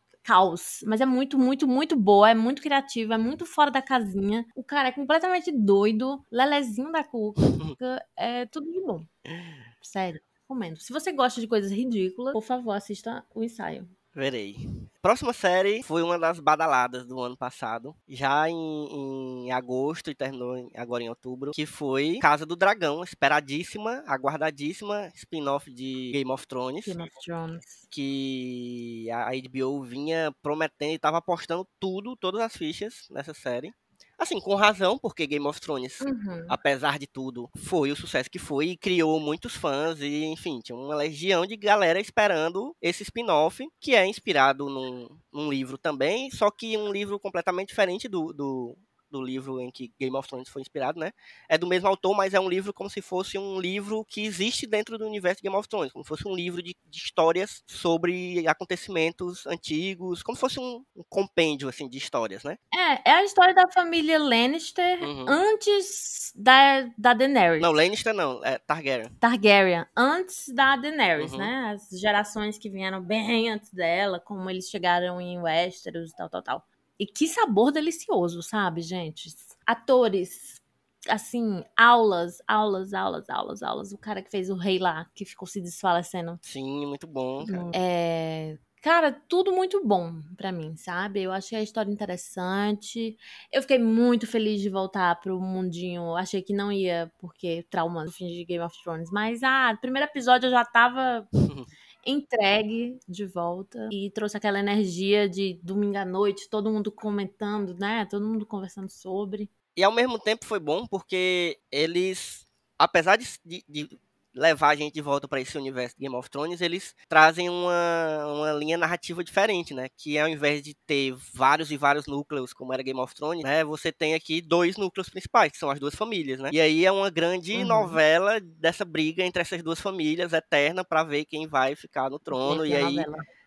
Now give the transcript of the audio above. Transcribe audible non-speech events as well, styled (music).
caos. Mas é muito, muito, muito boa. É muito criativa. É muito fora da casinha. O cara é completamente doido. Lelezinho da cuca. (laughs) É tudo de bom. Sério. Recomendo. Se você gosta de coisas ridículas, por favor, assista o ensaio. Verei. Próxima série foi uma das badaladas do ano passado, já em, em agosto e terminou em- agora em outubro, que foi Casa do Dragão, esperadíssima, aguardadíssima spin-off de Game of Thrones, Game of Thrones. que a HBO vinha prometendo e tava apostando tudo, todas as fichas nessa série. Assim, com razão, porque Game of Thrones Uhum. apesar de tudo, foi o sucesso que foi e criou muitos fãs e, enfim, tinha uma legião de galera esperando esse spin-off, que é inspirado num, num livro também, só que um livro completamente diferente do, do, do livro em que Game of Thrones foi inspirado, né? É do mesmo autor, mas é um livro como se fosse um livro que existe dentro do universo de Game of Thrones, como se fosse um livro de, de histórias sobre acontecimentos antigos, como se fosse um, um compêndio, assim, de histórias, né? É, é a história da família Lannister Uhum. antes da, da Daenerys. Não, Lannister não, é Targaryen. Targaryen, antes da Daenerys, Uhum. né? As gerações que vieram bem antes dela, como eles chegaram em Westeros e tal, tal, tal. E que sabor delicioso, sabe, gente? Atores, assim, aulas, aulas, aulas, aulas, aulas. O cara que fez o rei lá, que ficou se desfalecendo. Sim, muito bom, cara. É, Cara, tudo muito bom pra mim, sabe? Eu achei a história interessante. Eu fiquei muito feliz de voltar pro mundinho. Achei que não ia, porque trauma no fim de Game of Thrones. Mas, ah, primeiro episódio eu já tava (laughs) entregue de volta. E trouxe aquela energia de domingo à noite, todo mundo comentando, né? Todo mundo conversando sobre. E ao mesmo tempo foi bom porque eles, apesar de, de- de levar a gente de volta para esse universo de Game of Thrones, eles trazem uma, uma linha narrativa diferente, né? Que ao invés de ter vários e vários núcleos, como era Game of Thrones, né? Você tem aqui dois núcleos principais, que são as duas famílias, né? E aí é uma grande Uhum. novela dessa briga entre essas duas famílias eterna para ver quem vai ficar no trono. E aí novela.